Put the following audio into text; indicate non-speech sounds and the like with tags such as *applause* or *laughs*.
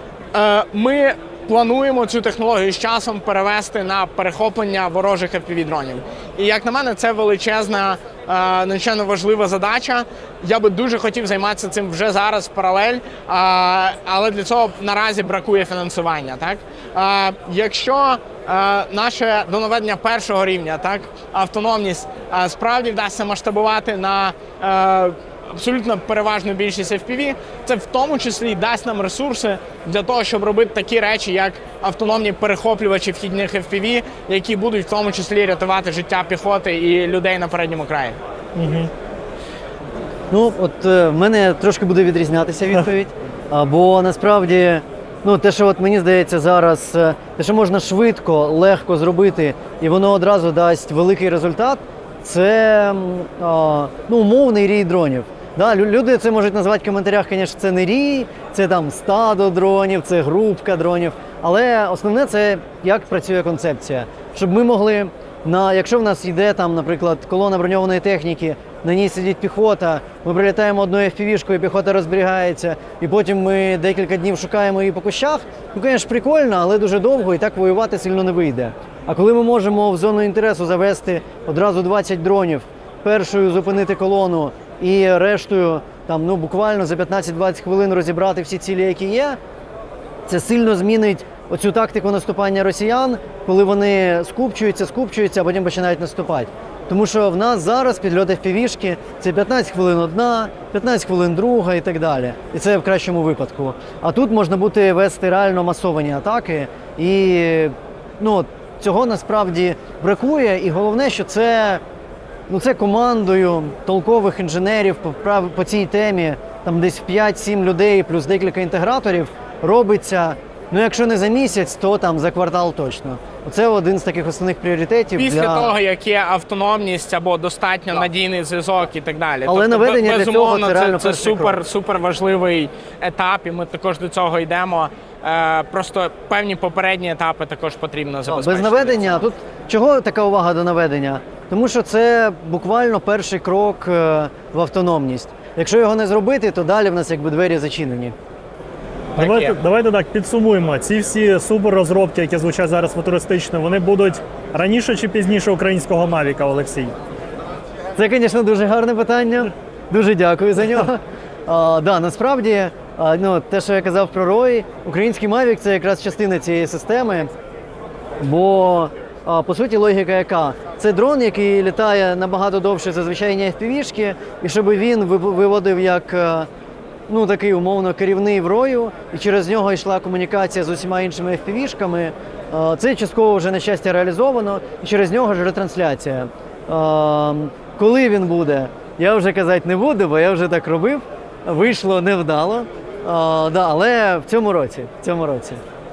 Е, Ми плануємо цю технологію з часом перевести на перехоплення ворожих fpv дронів. І як на мене, це величезна, надзвичайно важлива задача. Я би дуже хотів займатися цим вже зараз паралель, е, але для цього наразі бракує фінансування. Так е, якщо е, наше доноведення першого рівня, так автономність е, справді вдасться масштабувати на е, абсолютно переважну більшість FPV, це в тому числі дасть нам ресурси для того, щоб робити такі речі, як автономні перехоплювачі вхідних FPV, які будуть в тому числі рятувати життя піхоти і людей на передньому краї. Ну, от е, в мене трошки буде відрізнятися *laughs* відповідь. А, бо насправді, ну, те, що от мені здається зараз, е, те, що можна швидко, легко зробити, і воно одразу дасть великий результат, це м, а, ну, умовний рій дронів. Да, люди це можуть назвати в коментарях, звісно, це не рій, це там стадо дронів, це групка дронів. Але основне це як працює концепція. Щоб ми могли на якщо в нас йде там, наприклад, колона броньованої техніки, на ній сидить піхота, ми прилітаємо одною FPV-шкою, піхота розберігається, і потім ми декілька днів шукаємо її по кущах. Ну, звісно, прикольно, але дуже довго і так воювати сильно не вийде. А коли ми можемо в зону інтересу завести одразу 20 дронів, першою зупинити колону і рештою там ну буквально за 15-20 хвилин розібрати всі цілі, які є, це сильно змінить оцю тактику наступання росіян, коли вони скупчуються, скупчуються, а потім починають наступати. Тому що в нас зараз підльоти в півішки це 15 хвилин одна, 15 хвилин друга і так далі. І це в кращому випадку. А тут можна бути вести реально масовані атаки, і ну, цього насправді бракує. І головне, що це Ну, це командою толкових інженерів по, по цій темі, там десь 5-7 людей плюс декілька інтеграторів робиться. Ну, якщо не за місяць, то там за квартал точно. Оце один з таких основних пріоритетів. Після для... того, як є автономність або достатньо надійний зв'язок і так далі. Але наведення бе- для цього це реально це, супер, крок. супер важливий етап, і ми також до цього йдемо. Е, просто певні попередні етапи також потрібно забезпечити. Без наведення тут чого така увага до наведення? Тому що це буквально перший крок е, в автономність. Якщо його не зробити, то далі в нас якби двері зачинені. Давайте, давайте так підсумуємо. Ці всі суперрозробки, які звучать зараз футуристично, вони будуть раніше чи пізніше українського Мавіка, Олексій? Це, звісно, дуже гарне питання. Дуже дякую за нього. *laughs* А, да, насправді, а, ну, те, що я казав про ROI, український Mavic це якраз частина цієї системи. Бо, по суті, логіка яка? Це дрон, який літає набагато довше за звичайні FPV-шки, і щоб він виводив як е, ну, такий умовно керівний в рою, і через нього йшла комунікація з усіма іншими FPV-шками. е, Це частково вже на щастя реалізовано, і через нього ж ретрансляція. Е, Коли він буде, я вже казати не буду, бо я вже так робив. Вийшло невдало. Да, але в цьому році. В цьому році.